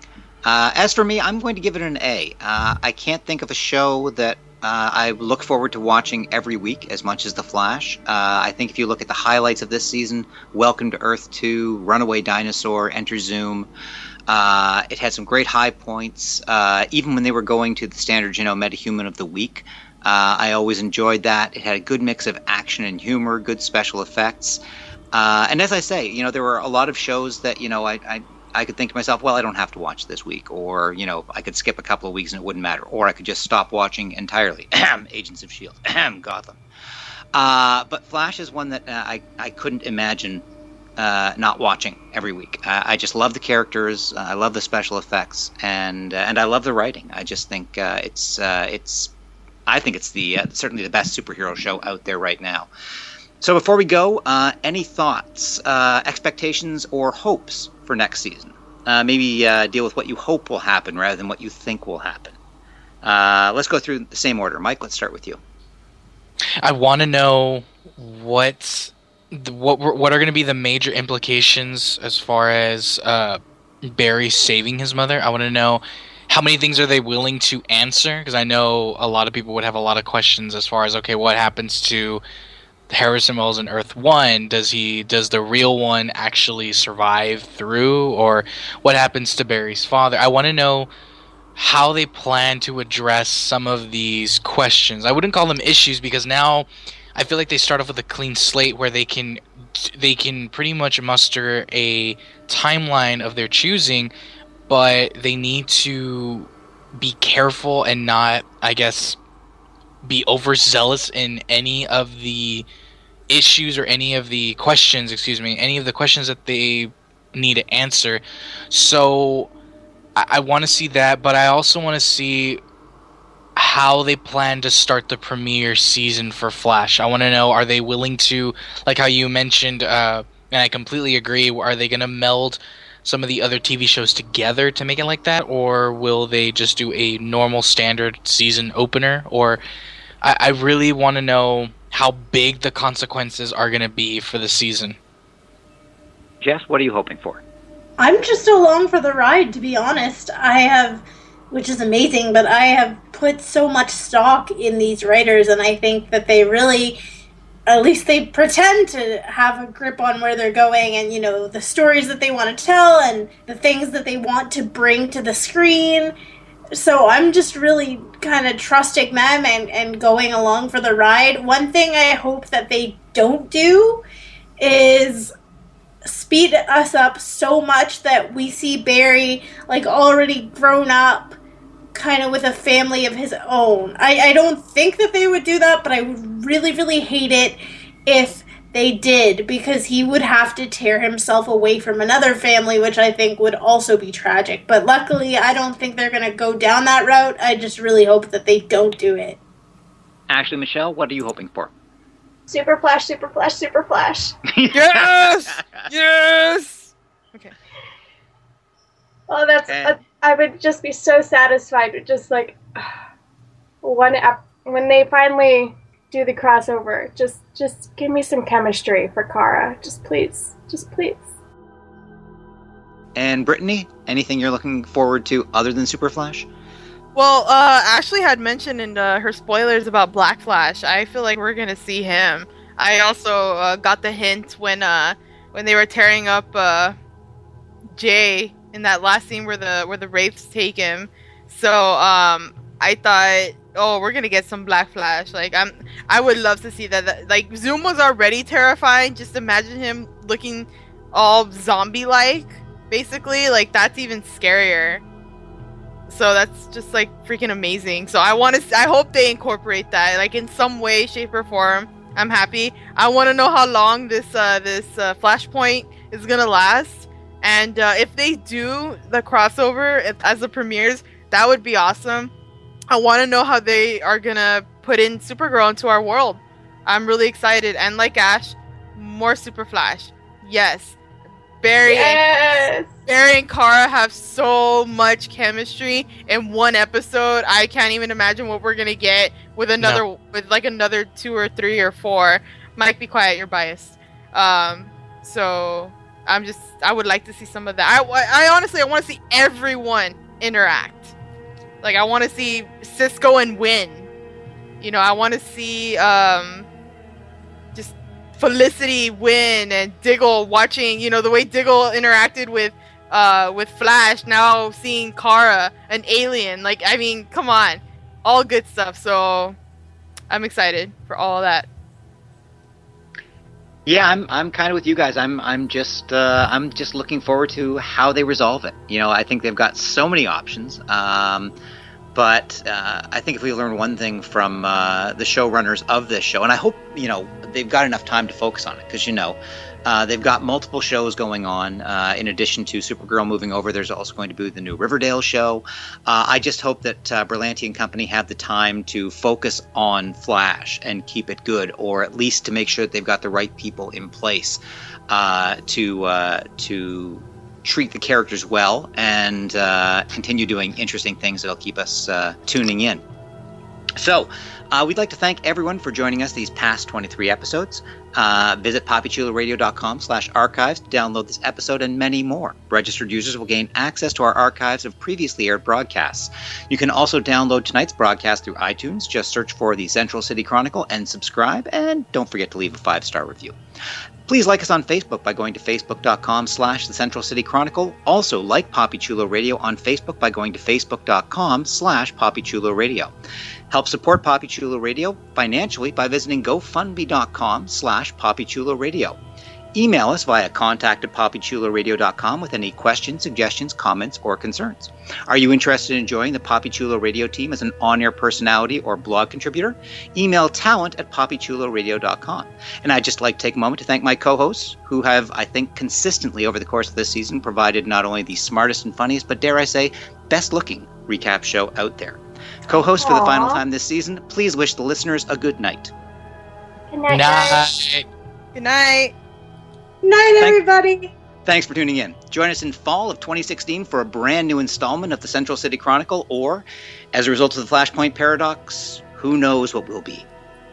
Uh, as for me, I'm going to give it an A. Uh, I can't think of a show that uh, I look forward to watching every week as much as The Flash. Uh, I think if you look at the highlights of this season, Welcome to Earth 2, Runaway Dinosaur, Enter Zoom, uh, it had some great high points. Uh, even when they were going to the standard, you know, metahuman of the week, I always enjoyed that. It had a good mix of action and humor, good special effects. and as I say, you know, there were a lot of shows that, you know, I, I I could think to myself, well, I don't have to watch this week, or you know, I could skip a couple of weeks and it wouldn't matter, or I could just stop watching entirely. Agents of Shield, Gotham. Uh, but Flash is one that uh, I I couldn't imagine uh, not watching every week. I just love the characters, uh, I love the special effects, and uh, and I love the writing. I just think uh, it's it's I think it's the certainly the best superhero show out there right now. So before we go, any thoughts, expectations, or hopes for next season. Uh, maybe uh, deal with what you hope will happen rather than what you think will happen. Uh, let's go through the same order. Mike, let's start with you. I want to know what what what are going to be the major implications as far as uh, Barry saving his mother. I want to know how many things are they willing to answer because I know a lot of people would have a lot of questions as far as okay, what happens to Harrison Wells in Earth One, does he does the real one actually survive through, or what happens to Barry's father? I want to know how they plan to address some of these questions. I wouldn't call them issues because now I feel like they start off with a clean slate where they can they can pretty much muster a timeline of their choosing, but they need to be careful and not, I guess, be overzealous in any of the issues or any of the questions, excuse me, any of the questions that they need to answer. So I, I want to see that, but I also want to see how they plan to start the premiere season for Flash. I want to know are they willing to, like how you mentioned, uh, and I completely agree, are they going to meld some of the other TV shows together to make it like that, or will they just do a normal standard season opener? Or I, I really want to know how big the consequences are going to be for the season. Jess, what are you hoping for? I'm just along for the ride, to be honest. I have, which is amazing, but I have put so much stock in these writers, and I think that they really, at least they pretend to have a grip on where they're going and, you know, the stories that they want to tell and the things that they want to bring to the screen so I'm just really kind of trusting them and, and going along for the ride. One thing I hope that they don't do is speed us up so much that we see Barry like already grown up kind of with a family of his own. I, I don't think that they would do that, but I would really, really hate it if they did because he would have to tear himself away from another family, which I think would also be tragic. But luckily, I don't think they're going to go down that route. I just really hope that they don't do it. Ashleigh Michele, what are you hoping for? Super Flash, Super Flash, Super Flash. Yes! yes! Okay. Oh, that's. And- uh, I would just be so satisfied with just like one ep- when they finally do the crossover. Just, just give me some chemistry for Kara. Just please, just please. And Brittani, anything you're looking forward to other than Super Flash? Well, uh, Ashleigh had mentioned in uh, her spoilers about Black Flash. I feel like we're gonna see him. I also uh, got the hint when uh, when they were tearing up uh, Jay in that last scene where the where the wraiths take him. So um, I thought, oh, we're gonna get some Black Flash. Like I'm, I would love to see that. like Zoom was already terrifying. Just imagine him looking all zombie-like, basically. Like that's even scarier. So that's just like freaking amazing. So I want to. I hope they incorporate that, like in some way, shape, or form. I'm happy. I want to know how long this uh, this uh, Flashpoint is gonna last, and uh, if they do the crossover if- as the premieres, that would be awesome. I want to know how they are gonna put in Supergirl into our world. I'm really excited, and like Ash, more Super Flash. Yes, Barry and Barry and Kara have so much chemistry in one episode. I can't even imagine what we're gonna get with another, with like another two or three or four. Mike, be quiet. You're biased. Um, so I'm just, I would like to see some of that. I, I honestly, I want to see everyone interact. Like, I want to see Cisco and Winn. You know, I want to see um, just Felicity Winn and Diggle watching, you know, the way Diggle interacted with uh with Flash, now seeing Kara, an alien. Like, I mean, come on. All good stuff. So I'm excited for all that. Yeah, I'm I'm kind of with you guys. I'm I'm just uh, I'm just looking forward to how they resolve it. You know, I think they've got so many options. Um, but uh, I think if we learn one thing from uh, the showrunners of this show, and I hope you know they've got enough time to focus on it, because you know uh, they've got multiple shows going on. Uh, in addition to Supergirl moving over, there's also going to be the new Riverdale show. Uh, I just hope that uh, Berlanti and company have the time to focus on Flash and keep it good, or at least to make sure that they've got the right people in place to to treat the characters well and uh, continue doing interesting things that'll keep us uh, tuning in. So, uh, we'd like to thank everyone for joining us these past 23 episodes. Uh, visit papichuloradio.com slash archives to download this episode and many more. Registered users will gain access to our archives of previously aired broadcasts. You can also download tonight's broadcast through iTunes. Just search for the Central City Chronicle and subscribe, and don't forget to leave a five-star review. Please like us on Facebook by going to facebook.com slash the Central City Chronicle. Also, like Papi Chulo Radio on Facebook by going to facebook.com slash Papi Chulo Radio. Help support Papi Chulo Radio financially by visiting gofundme.com slash Poppy Chulo Radio. Email us via contact at papichuloradio.com with any questions, suggestions, comments, or concerns. Are you interested in joining the Papi Chulo Radio team as an on-air personality or blog contributor? Email talent at papichuloradio.com. And I'd just like to take a moment to thank my co-hosts, who have, I think, consistently over the course of this season provided not only the smartest and funniest, but dare I say, best-looking recap show out there. Co-host for the final time this season, please wish the listeners a good night. Good night, guys. Night. Good night. Night, Thank- everybody. Thanks for tuning in. Join us in fall of 2016 for a brand new installment of the Central City Chronicle, or, as a result of the Flashpoint Paradox, who knows what will be.